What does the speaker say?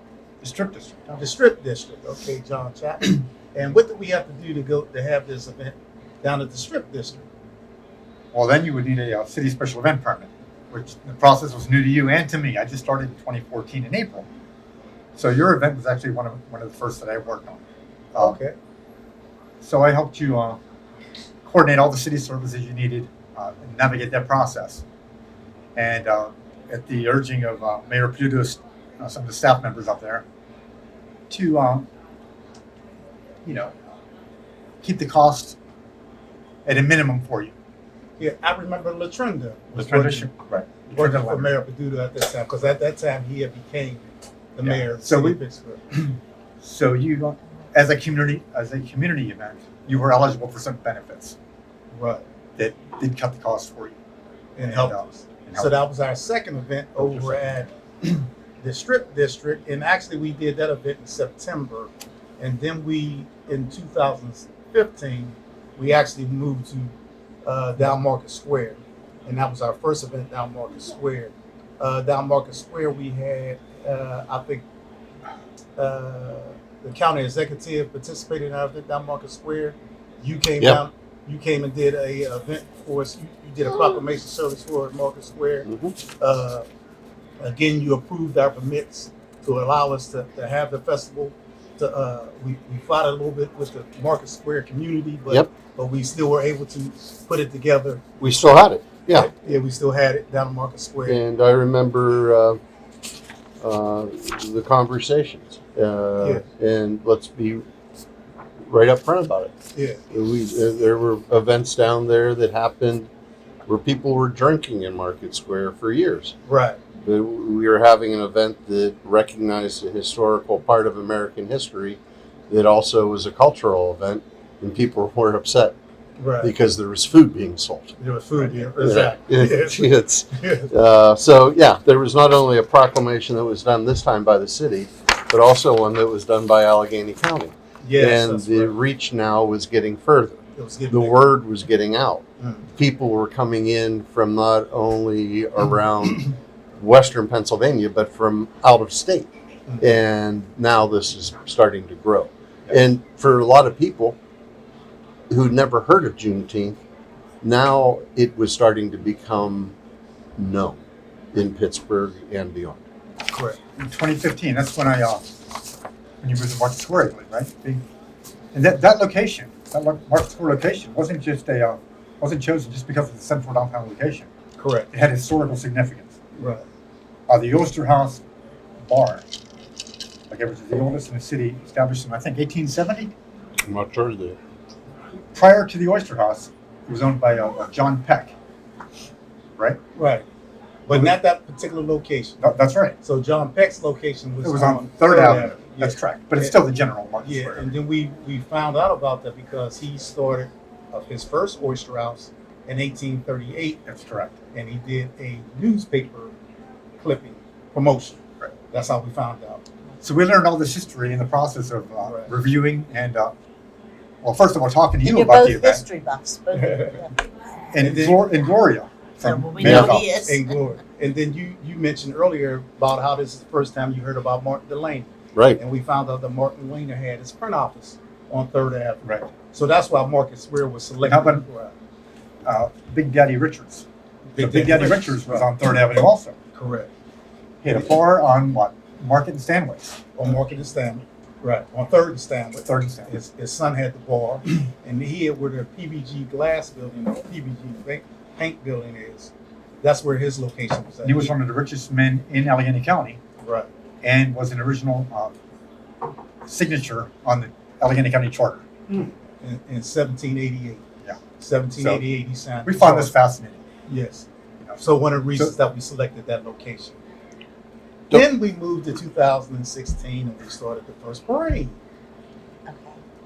The strip district. the strip district. Okay, John Chapman. and what do we have to do to go to have this event down at the strip district? Well, then you would need a, uh city special event permit, which the process was new to you and to me. I just started in 2014 in April. So your event was actually one of one of the first that I worked on. Uh, Okay. So I helped you uh, coordinate all the city services you needed uh, and navigate that process. And uh, at the urging of uh, Mayor Pluto, uh, some of the staff members up there, to um, you know keep the cost at a minimum for you. Yeah, I remember Latrinda was right? working, working for Mayor Paduto at that time because at that time he had became the Yeah. mayor of So so we- we, Pittsburgh. So you, as a community, as a community event, you were eligible for some benefits Right. that did cut the cost for you. And helped uh, us. and So helped. that was our second event That was over your at the strip district. And actually we did that event in September. And then we in 2015, we actually moved to uh, Down Market Square. And that was our first event down Market Square. Uh, down Market Square we had uh, I think uh, the county executive participated in our event down Market Square. You came Yeah. down you came and did a event for us. You, you did a proclamation service for Market Square. Mhm. Uh, again, you approved our permits to allow us to, to have the festival. To, uh, we, we fought a little bit with the Market Square community, but Yep. but we still were able to put it together. We still had it. Yeah. yeah, we still had it down at Market Square. And I remember uh, uh, the conversations. Uh, And let's be right up front about it. Yeah, We, uh, there were events down there that happened where people were drinking in Market Square for years. right. that we were having an event that recognized a historical part of American history that also was a cultural event, and people were upset Right. because there was food being sold. there was food here. Yeah. Exactly. Yes. It's- Yes. uh, so, yeah, there was not only a proclamation that was done this time by the city, but also one that was done by Allegheny County. Yes, and that's the right. reach now was getting further. It was getting The big. word was getting out Mm. people were coming in from not only around western Pennsylvania, but from out of state. Mhm. And now this is starting to grow. And for a lot of people who'd never heard of Juneteenth, now it was starting to become known in Pittsburgh and beyond. Correct. in 2015. That's when I uh, when you moved to Market Square, I believe, right? The- And that, that location, that lo- Market Square location, wasn't just a uh, wasn't chosen just because of the central downtown location. Correct. It had historical significance. Right. Uh, the Oster House Bar, like it was the oldest in the city, established in I think 1870. I'm not sure that. Prior to the Oyster House, it was owned by uh, uh, John Peck. Right? Right. But not that particular location. That- that's right. So John Peck's location was, It was on Third Avenue. Yeah. That's correct. But it's Yeah. still the general Market Yeah, Square. and then we we found out about that because he started uh, his first oyster house in 1838, That's correct. and he did a newspaper clipping promotion. Right. That's how we found out. So we learned all this history in the process of uh, Right. reviewing and, uh, well, first of all, talking to you You're about both the event history buffs, both. of you, yeah. and, And then- Glor- and Gloria So from well, we Mayor know Mayerville. he is. And glory. And then you you mentioned earlier about how this is the first time you heard about Martin Delaney, Right. and we found out that Martin Delaney had his print office on Third Avenue. Right. So that's why Market Square was selected. How about- for our- Uh, Big Daddy Richards. Big, Big Daddy Richards was on Third Avenue also. Correct. He had a bar on what? Market and Stanway. On Market and Stanley. Right. On Third and Stanley. Third and Stanway. His, his son had the bar, and here where the PBG glass building, or PBG paint, paint building is, that's where his location was at. He was one of the richest men in Allegheny County right, and was an original uh, signature on the Allegheny County Charter. in, in 1788. Yeah. 1788, he signed. We the found this charter. fascinating. Yes. So one of the reasons that we selected that location. Yep. Then we moved to 2016 and we started the first parade. Okay.